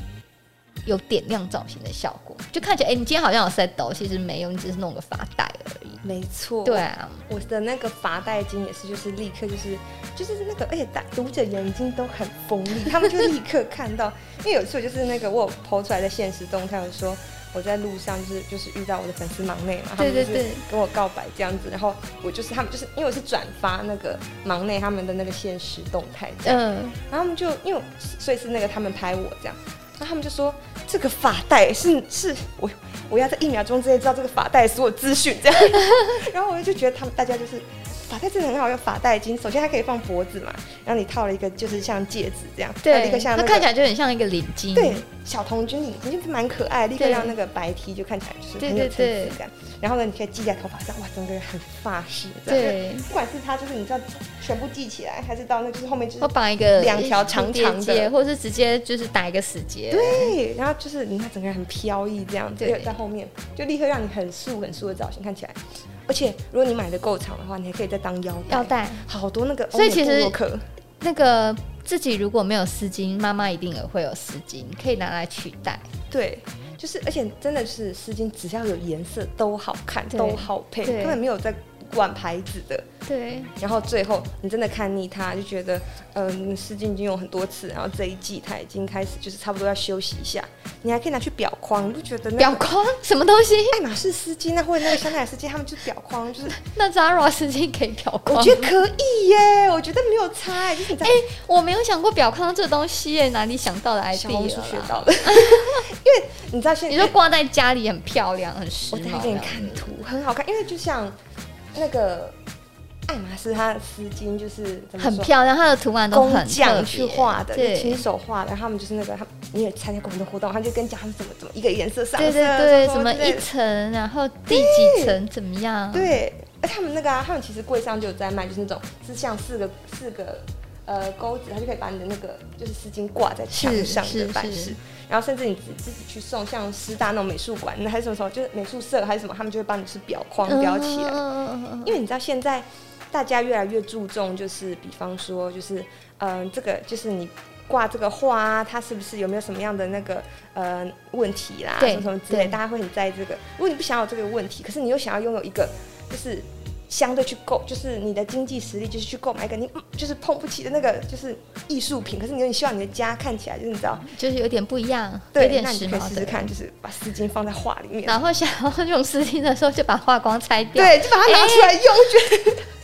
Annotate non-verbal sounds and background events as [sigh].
有点亮造型的效果，就看起来哎、诶你今天好像有 set 哦，其实没有，你只是弄个发带而已。没错，对啊，我的那个罚带金也是，就是立刻就是就是那个，而且打读者眼睛都很锋利，他们就立刻看到。因为有一次我就是那个我有抛出来的现实动态，我说我在路上就是就是遇到我的粉丝忙内嘛，他们对就对是对跟我告白这样子，然后我就是他们就是因为我是转发那个忙内他们的那个现实动态这样，嗯，然后他们就因为我所以是那个他们拍我这样，然后他们就说这个发带是是我我要在一秒钟之内知道这个发带所有资讯 [laughs] 这样，然后我就觉得他们大家就是发带真的很好用，发带巾首先它可以放脖子嘛，然后你套了一个就是像戒指啊这样，然后对立刻，像、那它个、看起来就很像一个领巾。对小童军领巾就是蛮可爱，立刻对让那个白 T 就看起来就是很有对对层对次感，然后呢你可以系在头发上，哇整个人很发式这样，对，不管是它就是你知道全部系起来，还是到那就是后面就是我绑一个两条长长的蝴蝶结或是直接就是打一个死结。对，然后就是你看整个人很飘逸这样，子，对在后面就立刻让你很素很素的造型看起来。而且如果你买的够长的话，你还可以再当腰带。腰带好多那个欧所以美其部实落客，那个自己如果没有丝巾，妈妈一定也会有丝巾，可以拿来取代。对，就是而且真的是丝巾，只要有颜色都好看，对都好配，对根本没有在管牌子的，对，然后最后你真的看腻它，就觉得，嗯、你试镜已经有很多次，然后这一季它已经开始就是差不多要休息一下，你还可以拿去裱框，你不觉得那表个框什么东西？爱马仕丝巾啊，或者那个香奈儿丝巾，他们就是裱框，就是那 Zara 丝巾可以表框吗？我觉得可以哦耶，我觉得没有差耶，就是你在哎、我没有想过表框这东西耶，哪里想到的 idea [laughs] 小红书啦学到 [laughs] 的，因为你知道现你在就挂在家里很漂亮，很时我髦这再样。给你看图，很好看，因为就像那个爱马仕，它的丝巾就是怎么很说漂亮，它的图案都工很特匠别去画的，就亲对。手画的。然后他们就是那个，他们你也参加过很多活动，他就跟你讲他们怎么怎么一个颜色上对色，对对，什什么之类一的层，然后第几层怎么样？，嗯对。而他们那个啊，他们其实柜上就有在卖，就是那种是像四个四个呃钩子，它就可以把你的那个就是丝巾挂在墙是上的是摆是饰。然后甚至你自自己去送，像师大那种美术馆，那还是什么什么，就是美术社还是什么，他们就会帮你是裱框嗯裱起来。来因为你知道现在大家越来越注重，就是比方说，就是嗯、这个就是你挂这个画啊，它是不是有没有什么样的那个呃问题啦，对什么什么之类，对大家会很在意这个。如果你不想要有这个问题，可是你又想要拥有一个，就是。相对去购，就是你的经济实力，就是去购买一个你嗯就是碰不起的那个，就是艺术品。可是你又希望你的家看起来就是你知道，就是有点不一样，有对，点那你时就可以髦试试的。看，就是把丝巾放在画里面，然后想要用丝巾的时候，就把画框拆掉，对，就把它拿出来用，我觉得